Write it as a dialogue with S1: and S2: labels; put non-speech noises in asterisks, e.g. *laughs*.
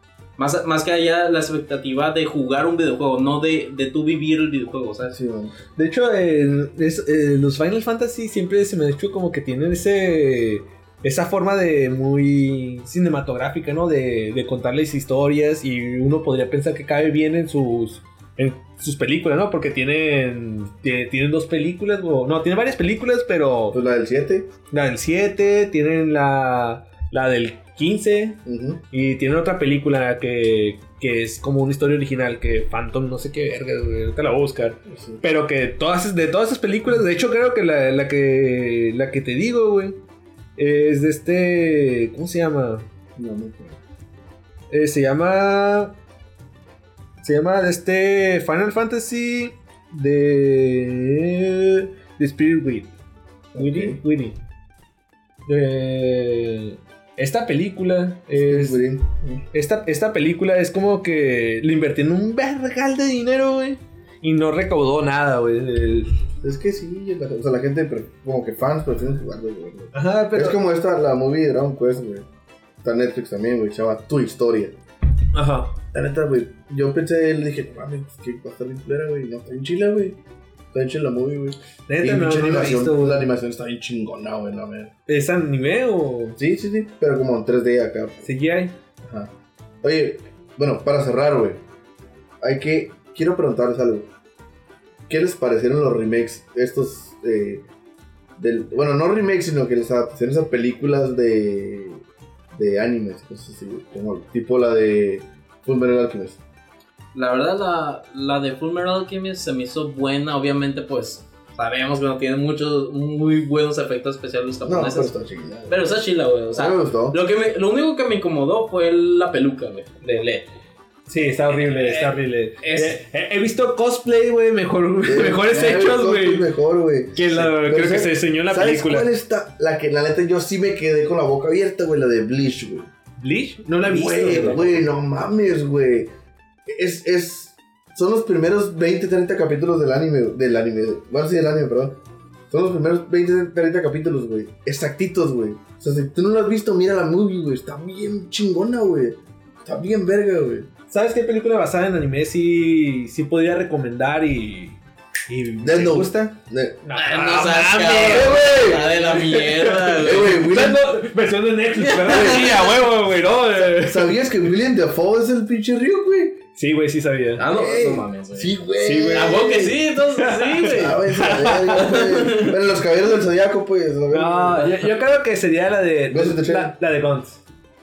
S1: Más, más que allá la expectativa de jugar un videojuego, no de, de tú vivir el videojuego, ¿sabes?
S2: Sí, güey.
S3: De hecho, eh, es- eh, los Final Fantasy siempre se me ha hecho como que tienen ese... Esa forma de muy cinematográfica, ¿no? De, de contarles historias y uno podría pensar que cabe bien en sus, en sus películas, ¿no? Porque tienen, tie- tienen dos películas, o no, tienen varias películas, pero
S2: Pues la del 7.
S3: la del 7, tienen la, la del 15
S2: Ujú.
S3: y tienen otra película que, que es como una historia original, que Phantom no sé qué verga, güey, ahorita la voy a buscar.
S2: Sí.
S3: Pero que todas, de todas esas películas, de hecho creo que la, la que la que te digo, güey, es de este, ¿cómo se llama?
S2: No, no creo.
S3: Eh, se llama. Se llama de este Final Fantasy de. de Spirit With. Winnie.
S2: Ok.
S3: Winnie. Eh, esta película es.
S2: Green.
S3: Esta, esta película es como que le invirtieron un vergal de dinero, güey. Y no recaudó nada, güey. El-
S2: Es que sí, la, o sea, la gente, pre- como que fans prefieren jugar de güey.
S3: Ajá, pero.
S2: Es como esta, la movie de Dragon Quest, güey. Está en Netflix también, güey. Se llama Tu Historia.
S3: Ajá.
S2: La neta, güey. Yo pensé, le dije, no mames, que va a estar bien culera, güey. No, está bien chila, güey. Está bien chila la movie, güey. Y
S3: Neta, no, no
S2: pinche
S3: la he
S2: animación,
S3: visto,
S2: la
S3: güey.
S2: animación está bien chingona, güey, la verdad.
S3: ¿Es anime o
S2: Sí, sí, sí. Pero como en 3D acá.
S3: CGI?
S2: Ajá. Oye, bueno, para cerrar, güey. Hay que. Quiero preguntarles algo. ¿Qué les parecieron los remakes? Estos. eh, del, bueno, no remakes, sino que las adaptaciones a películas de. de animes. No sé si. Como, tipo la de. Fullmetal Alchemist.
S1: La verdad, la, la de Full Metal Alchemist se me hizo buena. Obviamente, pues sabemos que no tiene muchos muy buenos efectos especiales los
S2: No, pues, pero
S1: japoneses.
S2: está chingada.
S1: pero está chila, güey. O
S2: a
S1: sea,
S2: mí me gustó.
S1: lo, que me- lo único que me incomodó fue la peluca, güey, de E LED.
S3: Sí, está horrible, está
S1: Eh,
S3: horrible.
S1: es-
S3: Eh, eh, he visto cosplay, güey, mejor, mejores
S2: *laughs* Eh,
S3: hechos,
S2: todo es
S3: güey.
S2: Mejor, güey.
S3: Que la,
S2: Pero
S3: creo que
S2: ¿sabes-
S3: se diseñó en la
S2: ¿Sabes
S3: película.
S2: cuál está? La que la neta yo sí me quedé con la boca abierta, güey, la de Bleach, güey.
S3: ¿Bleach? No la he visto.
S2: Güey,
S3: güey.
S2: güey, no mames, güey. Es, es. Son los primeros 20, 30 capítulos del anime, del anime. Bueno, sí, del anime, perdón. Son los primeros 20, 30 capítulos, güey. Exactitos, güey. O sea, si tú no lo has visto, mira la movie, güey. Está bien chingona, güey. Está bien verga, güey.
S3: ¿Sabes qué película basada en anime sí, sí podría recomendar y. y
S2: Death
S3: ¿Te
S2: Note.
S3: gusta? Ah,
S2: Eh,
S3: No,
S1: Ay, no seas
S2: ¡Eh,
S1: cabrón.
S2: güey!
S1: La de la mierda,
S2: Eh,
S1: güey.
S2: *laughs* güey, William-
S3: Versión de
S2: *laughs*
S3: Netflix, ¿verdad? Sí, a huevo, güey, ¿no? Eh,
S2: ¿Sabías que William Dafoe es el pinche río, güey?
S3: Sí, güey, sí sabía.
S1: Ah, no,
S2: Ey,
S1: no mames, güey.
S2: Sí, güey.
S3: Sí, güey.
S1: Ah, bueno, que sí, entonces sí,
S2: Ah, *laughs*
S1: güey.
S2: güey, esa verga, güey. Bueno, los caballeros del zodiaco, pues. la verga.
S3: No, Ah, yo, yo creo que sería la de.
S2: Ghost in the Shell.
S3: La, la de Guns.